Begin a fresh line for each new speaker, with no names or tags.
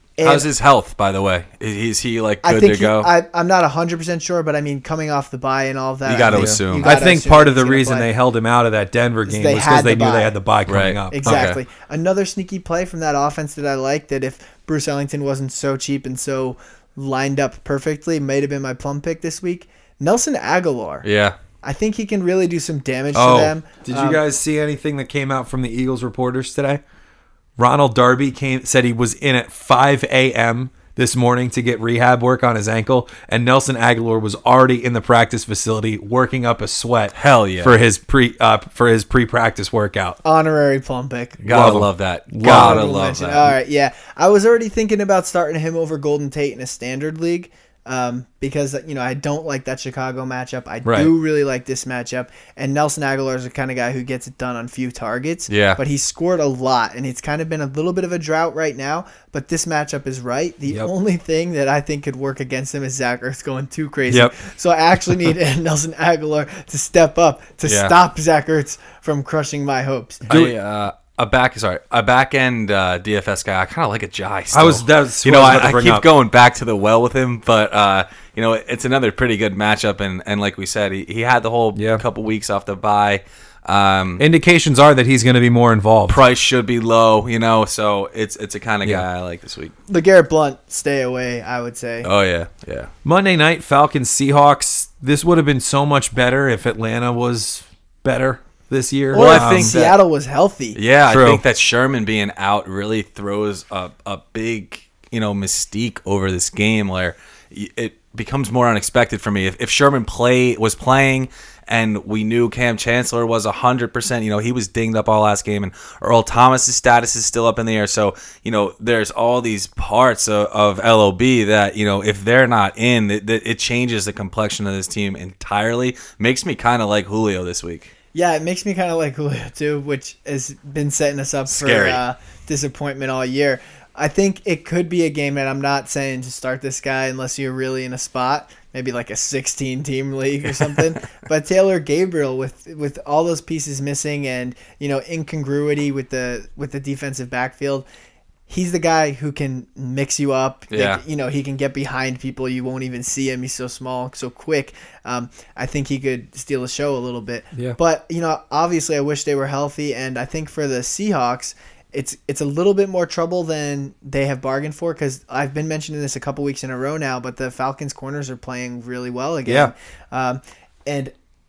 and
How's his health, by the way? Is, is he like good
I think
to
he-
go?
I, I'm not 100 percent sure, but I mean, coming off the buy and all of that,
You gotta
I mean,
assume.
you
I
gotta
think
assume
part of
he's
the
gonna
reason
play.
they held him out of that Denver game
they
was because
had
they
the
knew
bye.
they had the bye coming
Right.
up.
Exactly. Another sneaky play from that offense that I like that if Bruce Ellington wasn't so cheap and so lined up perfectly, might have been my plum pick this week. Nelson Aguilar.
yeah.
I think he can really do some damage
Oh,
to them.
did
Um,
you guys see anything that came out from the Eagles reporters today? Ronald Darby came said he was in at 5 a.m. this morning to get rehab work on his ankle, and Nelson Aguilar was already in the practice facility working up a sweat.
Hell yeah.
for his pre uh, for his pre practice workout.
honorary plum pick.
Gotta
Love him.
love, that. Gotta
Honorable
love
mention.
that.
All right, yeah. I was already thinking about starting him over Golden Tate in a standard league um, because you know I don't like that Chicago matchup. I
Right.
do really like this matchup, and Nelson Aguilar is the kind of guy who gets it done on few targets.
Yeah.
but he scored a lot, and it's kind of been a little bit of a drought right now. But this matchup is right. The
Yep.
only thing that I think could work against him is Zach Ertz going too crazy.
Yep.
So I actually need Nelson Aguilar to step up to
Yeah.
stop Zach Ertz from crushing my hopes.
I, uh, a back sorry a back end uh, DFS guy. I kind of like a Jai. Still.
was- that's
you
what I
know
was
I,
about to
I
bring
keep
up.
going back to the well with him, but uh, you know it's another pretty good matchup. And and like we said, he, he had the whole
Yeah.
couple weeks off the bye. Um,
Indications are that he's going to be more involved.
price should be low, you know. So it's it's a kind of
Yeah.
guy I like this week.
LeGarrette Blunt, stay away, I would say.
Oh yeah, yeah.
Monday night Falcons Seahawks. This would have been so much better if Atlanta was better this year.
Well,
I
I
Um,
think
think
that-
Seattle was healthy.
Yeah,
True.
I think that Sherman being out really throws a, a big, you know, mystique over this game where y- it becomes more unexpected for me. If, if Sherman play was playing and we knew Cam Chancellor was 100%, you know, he was dinged up all last game and Earl Thomas's status is still up in the air. So, you know, there's all these parts of, of LOB that, you know, if they're not in, it, it changes the complexion of this team entirely. Makes me kind of like Julio this week.
Yeah, it makes me kind of like Julio too, which has been setting us up
Scary.
for uh, disappointment all year. I think it could be a game that I'm not saying to start this guy unless you're really in a spot, maybe like a 16 team league or something. but Taylor Gabriel with with all those pieces missing and you know incongruity with the with the defensive backfield, he's the guy who can mix you up. They-
Yeah.
you know he can get behind people. You won't even see him. He's so small, so quick. Um, I think he could steal the show a little bit.
Yeah.
But you know, obviously, I wish they were healthy, and I think for the Seahawks, it's it's a little bit more trouble than they have bargained for because I've been mentioning this a couple weeks in a row now. But the Falcons' corners are playing really well again. Yeah. Um, and